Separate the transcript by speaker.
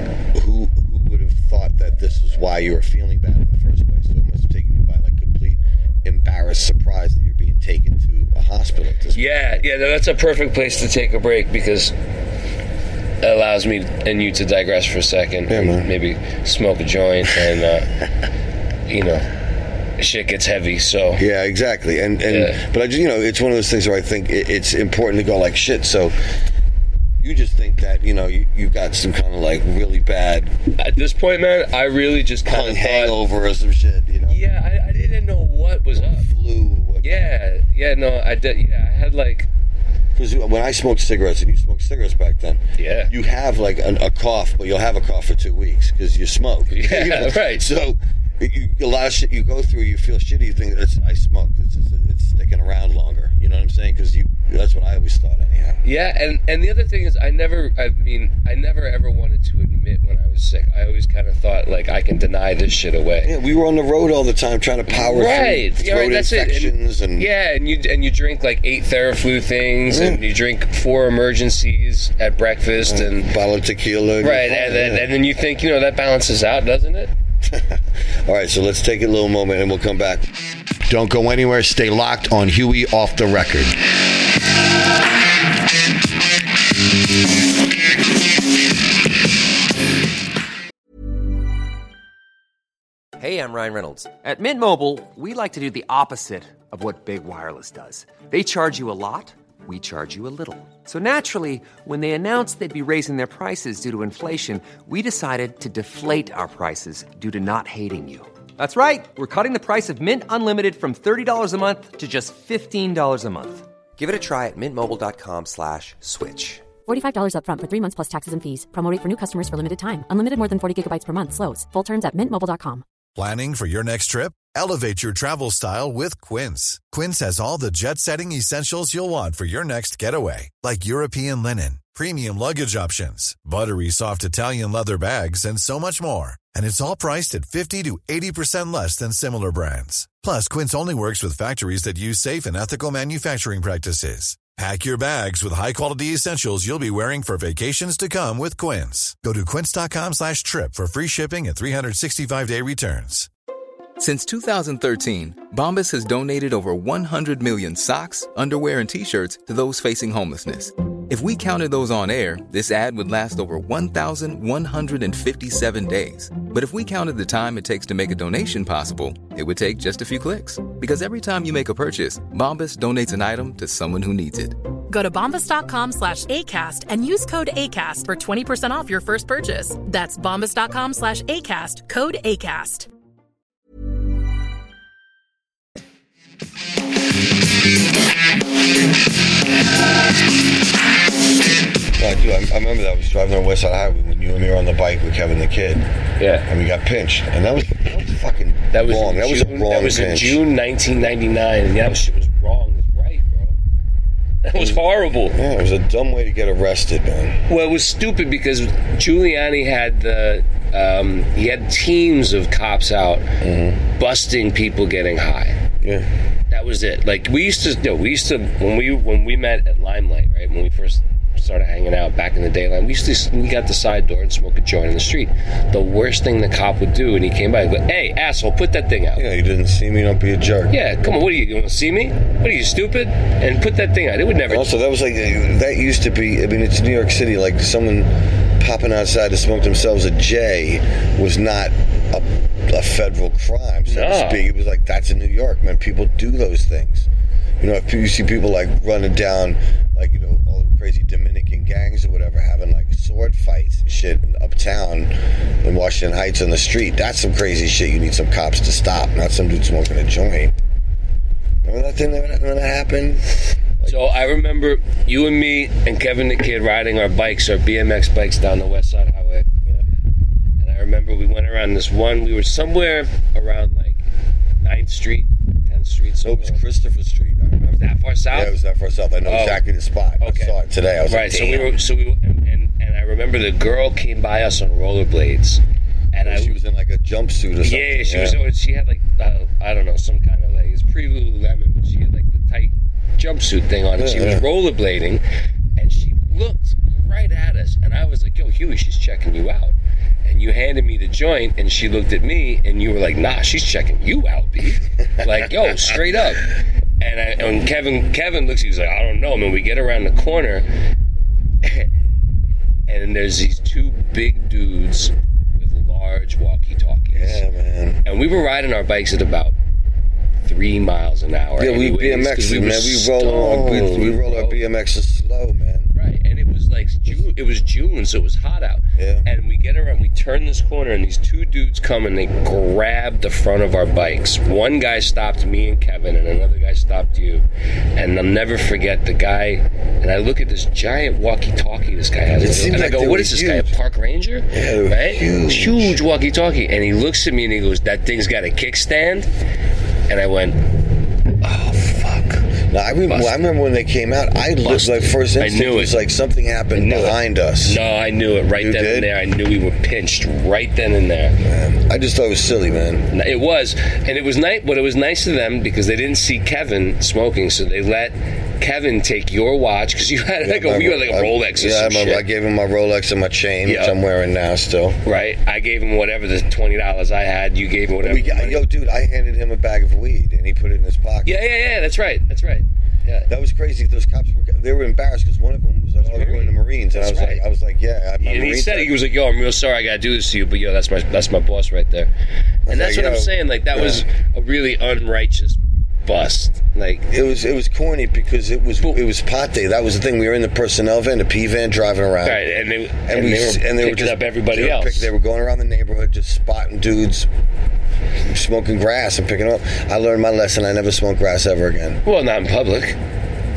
Speaker 1: who who would have thought that this is why you were feeling bad in the first place? So it must have taken you by like complete embarrassed surprise that you're being taken to a hospital. At this point.
Speaker 2: Yeah, yeah, no, that's a perfect place to take a break because allows me and you to digress for a second
Speaker 1: Yeah, man.
Speaker 2: maybe smoke a joint and, uh, you know, shit gets heavy. So,
Speaker 1: Yeah, exactly. And and
Speaker 2: Yeah.
Speaker 1: but I just you know it's one of those things where I think it, it's important to go like shit. So you just think that you know you, you got some kind of like really bad
Speaker 2: at this point, man, I really just kind of thought,
Speaker 1: hangover or some shit. You know,
Speaker 2: yeah, I, I didn't know what was up.
Speaker 1: flu. What,
Speaker 2: Yeah, yeah, no, I did. Yeah, I had like,
Speaker 1: Because when I smoked cigarettes and you cigarettes back then,
Speaker 2: Yeah.
Speaker 1: you have like an, a cough, but you'll have a cough for two weeks because you smoke.
Speaker 2: Yeah,
Speaker 1: You know?
Speaker 2: right.
Speaker 1: So. You, a lot of shit you go through, you feel shitty. You think it's I smoked. It's, just, it's sticking around longer. You know what I'm saying? Because you, that's what I always thought anyhow.
Speaker 2: yeah, and and the other thing is, I never, I mean, I never ever wanted to admit when I was sick. I always kind of thought like I can deny this shit away.
Speaker 1: Yeah, we were on the road all the time trying to power
Speaker 2: right.
Speaker 1: through
Speaker 2: Yeah,
Speaker 1: throat
Speaker 2: right. That's it.
Speaker 1: infections and,
Speaker 2: yeah, and you and you drink like eight Theraflu things, and you drink four Emergen-Cs at breakfast, and
Speaker 1: bottle of tequila.
Speaker 2: right, and then
Speaker 1: yeah.
Speaker 2: and then you think you know that balances out, doesn't it?
Speaker 1: all right, so let's take a little moment and we'll come back. Don't go anywhere. Stay locked on Huey off the record.
Speaker 3: Hey, I'm Ryan Reynolds. At Mint Mobile, we like to do the opposite of what Big Wireless does. They charge you a lot, we charge you a little. So naturally, when they announced they'd be raising their prices due to inflation, we decided to deflate our prices due to not hating you. That's right. We're cutting the price of Mint Unlimited from $30 a month to just $15 a month. Give it a try at mintmobile.com slash switch.
Speaker 4: $45 upfront for three months plus taxes and fees. Promo rate for new customers for limited time. Unlimited more than 40 gigabytes per month. Slows. Full terms at mintmobile.com.
Speaker 5: Planning for your next trip? Elevate your travel style with Quince. Quince has all the jet setting essentials you'll want for your next getaway, like European linen, premium luggage options, buttery soft Italian leather bags, and so much more. And it's all priced at 50 to 80% less than similar brands. Plus, Quince only works with factories that use safe and ethical manufacturing practices. Pack your bags with high-quality essentials you'll be wearing for vacations to come with Quince. Go to quince.com slash trip for free shipping and 365-day returns.
Speaker 6: Since 2013, Bombas has donated over 100 million socks, underwear, and t-shirts to those facing homelessness. If we counted those on air, this ad would last over 1,157 days. But if we counted the time it takes to make a donation possible, it would take just a few clicks. Because every time you make a purchase, Bombas donates an item to someone who needs it.
Speaker 7: Go to bombas.com slash ACAST and use code ACAST for 20% off your first purchase. That's bombas.com slash ACAST, code ACAST.
Speaker 1: No, I do. I, I remember that. I was driving on West Side Highway when you and me were on the bike with Kevin the Kid,
Speaker 2: Yeah.
Speaker 1: and we got pinched, and that was, that was fucking
Speaker 2: That was
Speaker 1: wrong.
Speaker 2: In
Speaker 1: That was a wrong
Speaker 2: That was
Speaker 1: pinch.
Speaker 2: in June 1999, and that shit was wrong. It was right, bro. That was horrible.
Speaker 1: Yeah, it was a dumb way to get arrested, man.
Speaker 2: Well, it was stupid because Giuliani had the um, he had teams of cops out busting people getting high.
Speaker 1: Yeah.
Speaker 2: That was it. Like we used to, you know, we used to when we when we met at Limelight, right? When we first started hanging out back in the daylight, we used to sneak out the side door and smoke a joint in the street. The worst thing the cop would do, and he came by, and go, "Hey, asshole, put that thing out."
Speaker 1: Yeah, you didn't see me, don't be a jerk.
Speaker 2: Yeah, come on. What are you? You want to see me? What are you stupid? And put that thing out. It would never.
Speaker 1: Also, that was like that used to be. I mean, it's New York City. Like someone popping outside to smoke themselves a J was not a, a federal crime, so to speak. It was like that's in New York, man. People do those things. You know, if you see people like running down, like you know, all the crazy Dominican gangs or whatever, having like sword fights and shit in uptown in Washington Heights on the street. That's some crazy shit. You need some cops to stop, not some dude smoking a joint. Remember that thing that, when that happened?
Speaker 2: So I remember you and me and Kevin the Kid riding our bikes, our BMX bikes down the West Side Highway. Remember we went around this one. We were somewhere around like 9th Street, 10th Street.
Speaker 1: So it was. Christopher Street. I remember.
Speaker 2: that far south.
Speaker 1: Yeah, it was that far south. I know
Speaker 2: Oh.
Speaker 1: exactly the spot.
Speaker 2: Okay.
Speaker 1: I saw it today. I was
Speaker 2: right.
Speaker 1: like,
Speaker 2: so we were. So we were, and, and and I remember the girl came by us on rollerblades, and I
Speaker 1: she was in like a jumpsuit or something.
Speaker 2: Yeah, she was. She had like uh, I don't know some kind of like it's pre Lululemon, but she had like the tight jumpsuit thing on. And she was
Speaker 1: Yeah.
Speaker 2: rollerblading, and she looked right at us, and I was like, "Yo, Huey, she's checking you out." And you handed me the joint, and she looked at me, and you were like, "Nah, she's checking you out, B." like, yo, straight up. And, I, and Kevin, Kevin looks, he was like, "I don't know." man. we get around the corner, and there's these two big dudes with large walkie-talkies.
Speaker 1: Yeah, man.
Speaker 2: And we were riding our bikes at about three miles an hour.
Speaker 1: Yeah, we
Speaker 2: anyways, 'cause
Speaker 1: BMX,
Speaker 2: we
Speaker 1: man. We roll our, we, we roll our. BMXs slow, man.
Speaker 2: Right, and it was like June. It was June, so it was hot out.
Speaker 1: Yeah.
Speaker 2: And we get around, we turn this corner, and these two dudes come and they grab the front of our bikes. One guy stopped me and Kevin, and another guy stopped you. And I'll never forget the guy. And I look at this giant walkie-talkie this guy has,
Speaker 1: It seemed
Speaker 2: and I go, "What is this guy? A
Speaker 1: huge.
Speaker 2: park ranger?
Speaker 1: Yeah,
Speaker 2: right?
Speaker 1: huge.
Speaker 2: huge walkie-talkie." And he looks at me and he goes, "That thing's got a kickstand." And I went, "Oh fuck."
Speaker 1: No, I remember,
Speaker 2: Busted.
Speaker 1: I remember when they came out. I looked like first instinct I
Speaker 2: knew
Speaker 1: was like something happened
Speaker 2: knew it.
Speaker 1: behind us.
Speaker 2: No, I knew it right
Speaker 1: You
Speaker 2: then
Speaker 1: did?
Speaker 2: and there. I knew we were pinched right then and there.
Speaker 1: Man, I just thought it was silly, man.
Speaker 2: It was, and it was nice. But it was nice to them because they didn't see Kevin smoking, so they let Kevin take your watch because you had like a you had like a
Speaker 1: I-
Speaker 2: Rolex or
Speaker 1: Yeah,
Speaker 2: some
Speaker 1: I, I gave him my Rolex and my chain,
Speaker 2: Yeah.
Speaker 1: which I'm wearing now still.
Speaker 2: right? I gave him whatever the twenty dollars I had. You gave him whatever.
Speaker 1: We got, yo, dude, I handed him a bag of weed and he put it in his pocket.
Speaker 2: yeah, yeah, yeah. That's right. That's right. Yeah.
Speaker 1: That was crazy. Those cops were they were embarrassed because one of them was like, "Oh, you're going to Marines," and I was
Speaker 2: right.
Speaker 1: like, "I was like, yeah." I'm
Speaker 2: and he
Speaker 1: Marine
Speaker 2: said he was like, "Yo, I'm real sorry I gotta do this to you, but yo, that's my that's my boss right there." And that's
Speaker 1: like,
Speaker 2: what I'm saying. Like that was a really unrighteous bust. Like
Speaker 1: It was it was corny because it was it was pot day. That was the thing. We were in the personnel van, the P van, driving around.
Speaker 2: right, and they and,
Speaker 1: And, we
Speaker 2: they were
Speaker 1: and they were
Speaker 2: picking
Speaker 1: just
Speaker 2: up everybody
Speaker 1: they
Speaker 2: else.
Speaker 1: pick- they were going around the neighborhood, just spotting dudes smoking grass and picking up. I learned my lesson. I never smoke grass ever again.
Speaker 2: Well, not in public.